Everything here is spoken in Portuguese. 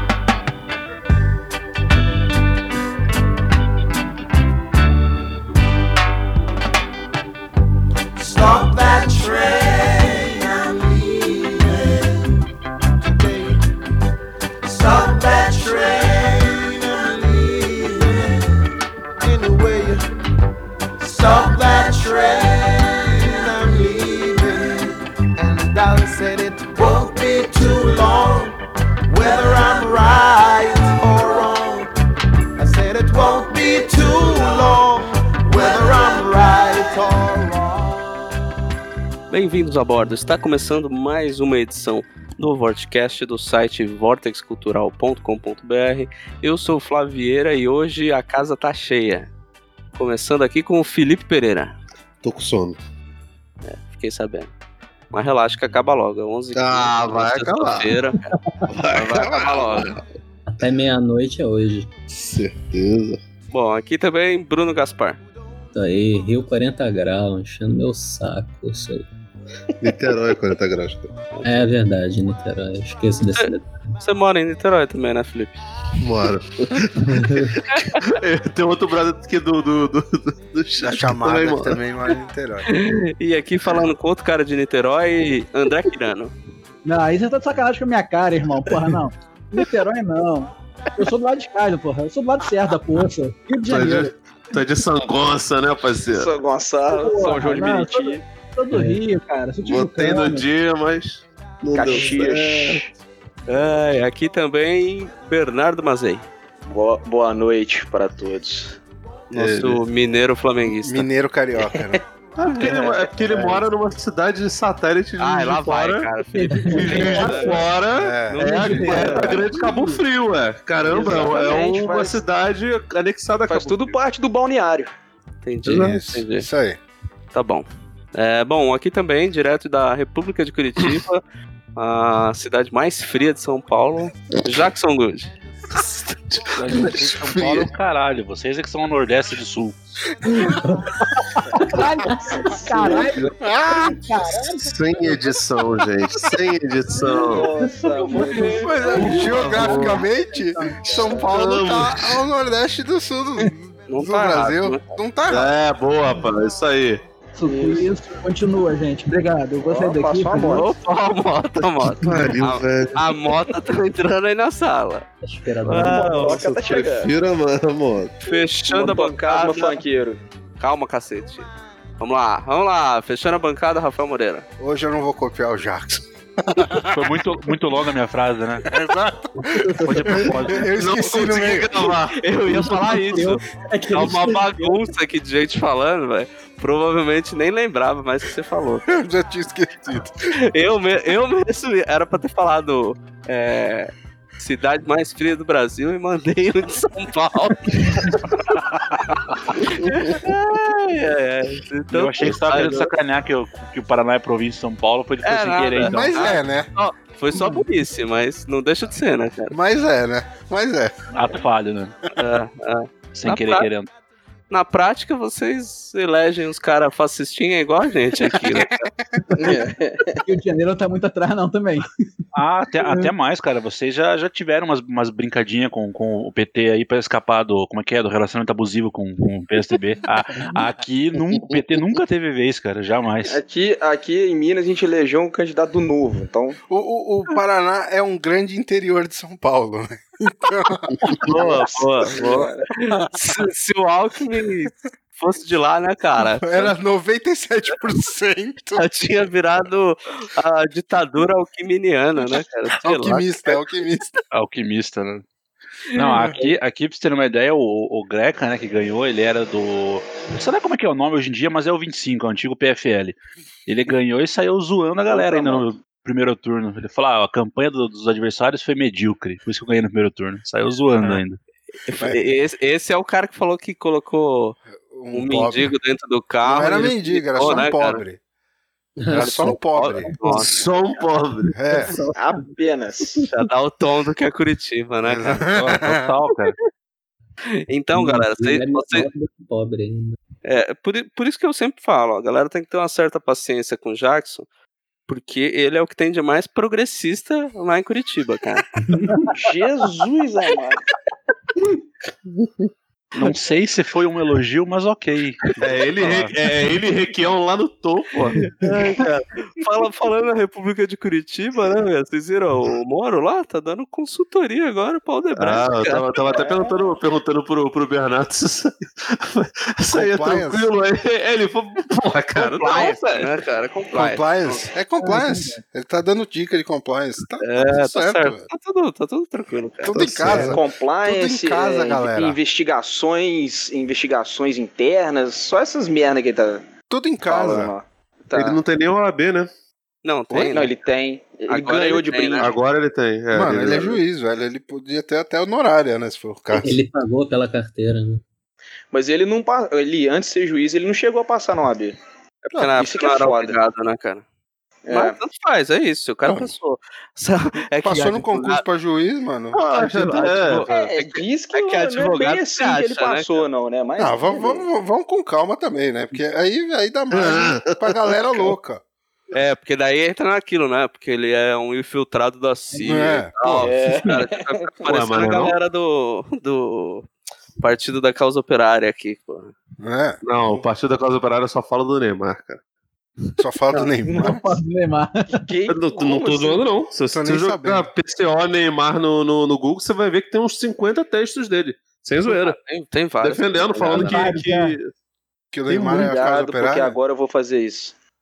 Stop that train, I'm leaving today. Stop that train, I'm leaving anyway. Stop that train, I'm leaving. And the dollar said it won't be too long, whether I'm right or wrong. I said it won't be too long, whether I'm right or wrong. Bem-vindos a bordo. Está começando mais uma edição do Vortcast do site vortexcultural.com.br. Eu sou o Flávio Vieira e hoje a casa tá cheia. Começando aqui com o Felipe Pereira. Tô com sono. Fiquei sabendo. Mas relaxa que acaba logo. É 11 Ah, vai acabar. feira Vai acabar logo. Até meia-noite é hoje. Certeza. Bom, aqui também Bruno Gaspar. Isso aí, Rio 40 graus, enchendo meu saco. Isso aí. Niterói 40 graus. É verdade, Niterói. Eu esqueço desse detalhe. Você mora em Niterói também, né, Felipe? Moro. Tem outro brother aqui do, do, do, do, Da do chat chamada também, que mano. também mora em Niterói. E aqui falando com outro cara de Niterói, André Quirano. Não, aí você tá de sacanagem com a minha cara, irmão. Porra, não. Niterói, não. Eu sou do lado de cá, né, porra. Eu sou do lado certo da poça. Rio de Tu é de, Janeiro. tu é de sangonça, né, parceiro? São Gonçalo, Porra, São João de não, Meriti, Sou do É. Rio, cara. Sou de Botei Jucana. no dia, mas. Não deu certo. Caxias. Ai, É, aqui também Bernardo Mazei. Boa, boa noite para todos. Nosso mineiro flamenguista. Mineiro Carioca. Né? Ah, porque ele, é porque ele mora numa cidade de satélite de Juiz de fora. cara. Felipe. De Juiz de fora. É. Não É, a- tem é jeito. a grande Cabo Frio, é. Caramba, Exatamente, é uma faz- cidade anexada a Faz Cabo tudo parte do balneário. Entendi, Exato. entendi. Isso aí. Tá bom. É, bom, aqui também, direto da República de Curitiba, a cidade mais fria de São Paulo, Jackson Good. São Paulo é o caralho, vocês é que são o Nordeste do Sul. Caralho, caralho, Frio. Sem edição, gente. Sem edição. Pois é, geograficamente, São Paulo tá ao nordeste do sul do, Não do tá Brasil. errado, né? Não tá errado. É, boa, rapaz, isso aí. Isso, isso. Continua, gente. Obrigado. Eu vou sair Ó, daqui. passou a bola. Opa, a moto, a moto. Pariu, velho. A moto tá entrando aí na sala. Esperando. Ah, Motoca tá chegando. Prefiro a mano, mano. Fechando a bancada. Fantasma funkeiro. Calma, cacete. Vamos lá, vamos lá. Fechando a bancada, Rafael Moreira. Hoje eu não vou copiar o Jackson. Foi muito, muito longa a minha frase, né? Hoje é propósito. Eu esqueci no meio. gravar. Eu ia falar isso. É que Tá eles- uma bagunça aqui de gente falando, velho. Provavelmente nem lembrava mais o que você falou. Eu já tinha esquecido. Eu, me- eu mesmo era pra ter falado é, cidade mais fria do Brasil e mandei o de São Paulo. ai, ai, ai. Então, eu achei que você tava querendo sacanear que, eu- que o Paraná é província de São Paulo, foi depois É, sem nada. querer, então. Mas ah. é, né? Foi só burrice, mas não deixa de ser, né, cara? Mas é, né? Mas é. Ato falho, né? É, é. Sem Na Tá querer, pra- querendo. Na prática, vocês elegem os caras fascistinha igual a gente aqui, né? Rio de Janeiro não tá muito atrás, não, também. Ah, É. até, até mais, cara. Vocês já, já tiveram umas, umas brincadinhas com, com o PT aí pra escapar do. Como é que é? Do relacionamento abusivo com, com o PSDB. Ah, aqui nunca- o PT nunca teve vez, cara. Jamais. Aqui, aqui em Minas a gente elegeu um candidato do novo, então O, o, o Paraná é um grande interior de São Paulo, né? Boa, boa, boa. Se, se o Alckmin fosse de lá, né, cara? Era 97% Já tinha virado a ditadura alquiminiana, né, cara? Sei lá. alquimista, alquimista. Alquimista, né? Não, aqui, aqui pra você ter uma ideia, o, o Greca, né, que ganhou, ele era do. Não sei lá como é que é o nome hoje em dia, mas é o 25, é o antigo PFL. Ele ganhou e saiu zoando a galera ainda no primeiro turno. Ele falou: ah, a campanha do- dos adversários foi medíocre, por isso que eu ganhei no primeiro turno. Saiu zoando ainda. Esse, esse é o cara que falou que colocou um, pobre. mendigo dentro do carro. Não era ele mendigo, era ficou, só um né, cara? pobre. Só um pobre. Nossa, Só um pobre. É. Apenas. já dá o tom do que é Curitiba, né, cara? Total, cara. Então, galera, vocês, Ele é vocês- menor do que pobre ainda. É, por, i- por isso que eu sempre falo, ó, a galera tem que ter uma certa paciência com o Jackson, porque ele é o que tem de mais progressista lá em Curitiba, cara. Jesus amado. Não sei se foi um elogio, mas ok. É ele, Ah. re- é ele Requião lá no topo. ó. Fala, falando na República de Curitiba, né, velho? Vocês viram, o Moro lá tá dando consultoria agora pra Ah, Aldebrecht, eu cara. tava, tava até perguntando, perguntando pro, pro Bernardo se isso aí- isso aí é Compliance. tranquilo. Ele, ele falou, porra, cara, não, Compliance, velho. né, cara? Compliance. Compliance. É compliance. Ele tá dando dica de compliance. Tá É, tá tudo certo. certo. velho. Tá tudo, tá tudo tranquilo, Então, cara. Tudo em casa. É, Compliance, Tudo em casa, eh, galera. investigações, investigações internas, só essas merda que ele tá Tudo em falando. casa. ó. Tá. Ele não tem nem OAB, né? Não, tem. Não, né? ele tem. Ele Agora ganhou ele de tem, brinde. né? Agora ele tem. é, Mano, ele é juiz, velho. Ele podia ter até honorária, né? Se for o caso. Ele pagou pela carteira, né? Mas ele não pa- ele antes de ser juiz, ele não chegou a passar na OAB. É porque na isso época que é não era foda. obrigado, né, cara? É. Mas tanto faz, é isso. O cara Não. passou. Sabe, É que Passou advogado- no né? concurso pra juiz, mano. Ah, já tá- é. É, diz que, é que não, não é advogado bem assim acha, que ele né, cara? passou, não, né? Ah, Mas. Não, Ah, vamos, vamos, vamos com calma também, né? Porque aí, aí dá mais pra galera louca. É, porque daí entra naquilo, né? Porque ele é um infiltrado da CIA É. e tal. É. Cara, tá Ué, mas parecendo a não é não? galera do, do Partido da Causa Operária aqui, pô. né? Não, o Partido da Causa Operária só fala do Neymar, cara. Só fala do Neymar. Não posso Neymar. Que- Eu não, como não tô assim? zoando, não. Se Tô você nem jogar sabendo. PCO Neymar no, no, no Google, você vai ver que tem uns 50 textos dele. Sem zoeira. Tem, tem vários. defendendo, falando tem vários, que, que- Que o Neymar né, é a causa Obrigado, porque operária. agora eu vou fazer isso.